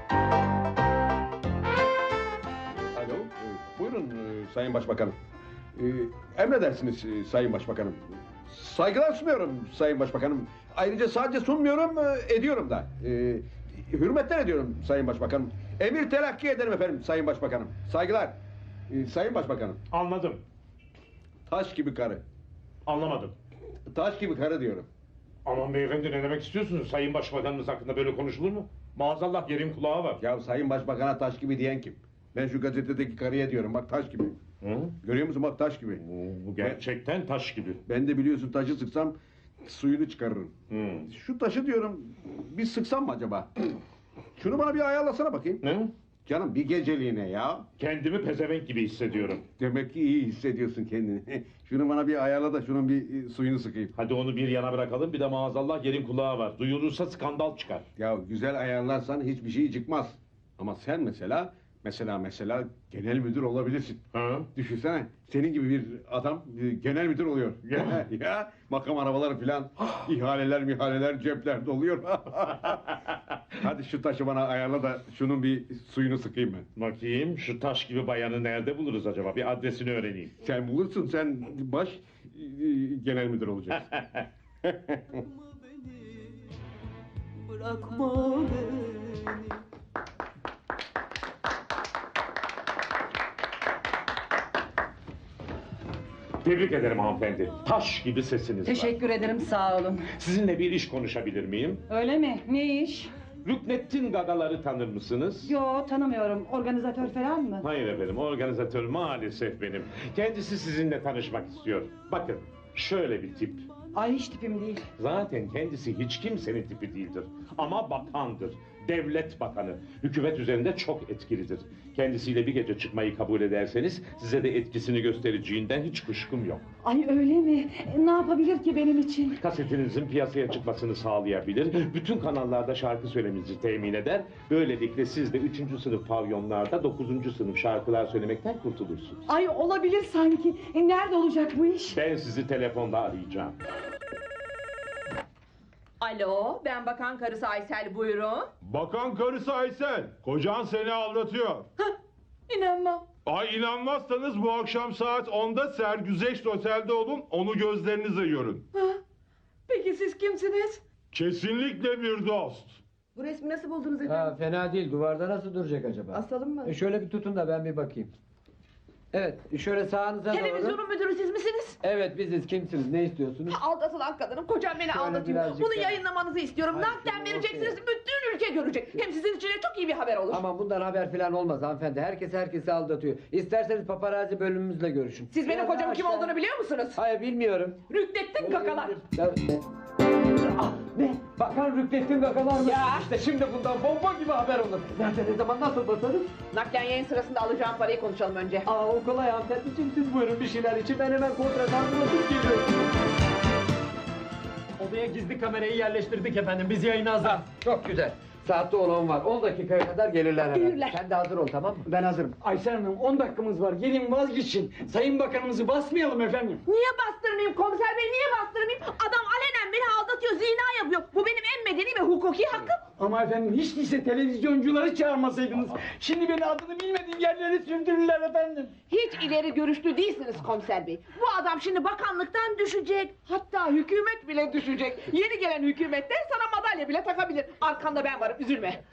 Alo, e, buyurun e, Sayın Başbakanım. E, emredersiniz Sayın Başbakanım. Saygılar sunuyorum Sayın Başbakanım. Ayrıca sadece sunmuyorum, ediyorum da. E, hürmetler ediyorum Sayın Başbakanım. Emir telakki ederim efendim Sayın Başbakanım. Saygılar. E, Sayın Başbakanım, Anladım. taş gibi karı. Anlamadım. Taş gibi karı diyorum. Aman beyefendi ne demek istiyorsunuz? Sayın Başbakanımız hakkında böyle konuşulur mu? Maazallah yerin kulağı var. Ya Sayın Başbakan'a taş gibi diyen kim? Ben şu gazetedeki karıya diyorum bak taş gibi. Hı? Görüyor musun bak taş gibi. Bu, bu gerçekten taş gibi. Ben de biliyorsun taşı sıksam suyunu çıkarırım. Hı. Şu taşı diyorum bir sıksam mı acaba? Şunu bana bir ayarlasana bakayım. Ne? Canım bir geceliğine ya. Kendimi pezevenk gibi hissediyorum. Demek ki iyi hissediyorsun kendini. Şunu bana bir ayarla da şunun bir e, suyunu sıkayım. Hadi onu bir yana bırakalım. Bir de maazallah yerin kulağı var. Duyulursa skandal çıkar. Ya güzel ayarlarsan hiçbir şey çıkmaz. Ama sen mesela, mesela mesela genel müdür olabilirsin. Ha? Düşünsene senin gibi bir adam e, genel müdür oluyor. Ya, ya makam arabaları filan, ihaleler mihaleler cepler doluyor. Hadi şu taşı bana ayarla da şunun bir suyunu sıkayım ben. Bakayım şu taş gibi bayanı nerede buluruz acaba? Bir adresini öğreneyim. Sen bulursun sen baş e, genel müdür olacaksın. Bırakma beni Tebrik ederim hanımefendi. Taş gibi sesiniz var. Teşekkür ederim sağ olun. Sizinle bir iş konuşabilir miyim? Öyle mi? Ne iş? Rüknettin Gagaları tanır mısınız? Yo tanımıyorum. Organizatör falan mı? Hayır efendim, organizatör maalesef benim. Kendisi sizinle tanışmak istiyor. Bakın, şöyle bir tip. Ay hiç tipim değil. Zaten kendisi hiç kimsenin tipi değildir. Ama bakandır. Devlet bakanı. Hükümet üzerinde çok etkilidir. Kendisiyle bir gece çıkmayı kabul ederseniz size de etkisini göstereceğinden hiç kuşkum yok. Ay öyle mi? E, Ne yapabilir ki benim için? Kasetinizin piyasaya çıkmasını sağlayabilir. Bütün kanallarda şarkı söylemenizi temin eder. Böylelikle siz de 3. sınıf pavyonlarda 9. sınıf şarkılar söylemekten kurtulursunuz. Ay olabilir sanki. E, nerede olacak bu iş? Ben sizi telefonda arayacağım. Alo, ben bakan karısı Aysel buyurun. Bakan karısı Aysel, kocan seni aldatıyor. İnanmam. Ay inanmazsanız bu akşam saat 10'da Sergüzeşt Otel'de olun, onu gözlerinize görün. Peki siz kimsiniz? Kesinlikle bir dost. Bu resmi nasıl buldunuz efendim? Ha, fena değil. Duvarda nasıl duracak acaba? Asalım mı? E, şöyle bir tutun da ben bir bakayım. Evet, şöyle sağınıza doğru. Televizyonun müdürü siz misiniz? Evet, biziz. Kimsiniz? Ne istiyorsunuz? Aldatılan kadınım, kocam beni Şöyle aldatıyor. birazcık Bunu daha. yayınlamanızı istiyorum. Hadi Nakden şimdi vereceksiniz, bütün ülke görecek. Hem sizin için de çok iyi bir haber olur. Aman bundan haber falan olmaz hanımefendi. Herkes herkesi aldatıyor. İsterseniz paparazzi bölümümüzle görüşün. Siz benim Biraz kocamın kim aşağı- olduğunu biliyor musunuz? Hayır, bilmiyorum. Rüknettin Gagalar. Ya- Ah, ne? Bakan Rüknettin Gagalar mı? Ya. İşte şimdi bundan bomba gibi haber olur. Nerede, ne zaman, nasıl basarız? Nakden yayın sırasında alacağım parayı konuşalım önce. Aa o kolay hanımefendiciğim. Siz buyurun bir şeyler için. Ben hemen kontrat hazırlatıp geliyorum. Odaya gizli kamerayı yerleştirdik efendim. Biz yayına hazır. Çok güzel. Saatte olan var. 10 dakikaya kadar gelirler hemen. Gelirler. Sen de hazır ol tamam mı? Ben hazırım. Aysel Hanım 10 dakikamız var. Gelin vazgeçin. Sayın Bakanımızı basmayalım efendim. Niye bastırmayayım komiser bey, niye bastırmayayım? Adam alenen beni aldatıyor, zina yapıyor. Bu benim en ve hukuki hakkım. Ama efendim hiç değilse televizyoncuları çağırmasaydınız. Şimdi beni adını bilmediğim yerlere sürdürürler efendim. Hiç ileri görüşlü değilsiniz komiser bey. Bu adam şimdi bakanlıktan düşecek. Hatta hükümet bile düşecek. Yeni gelen hükümette sana madalya bile takabilir. Arkanda ben varım üzülme.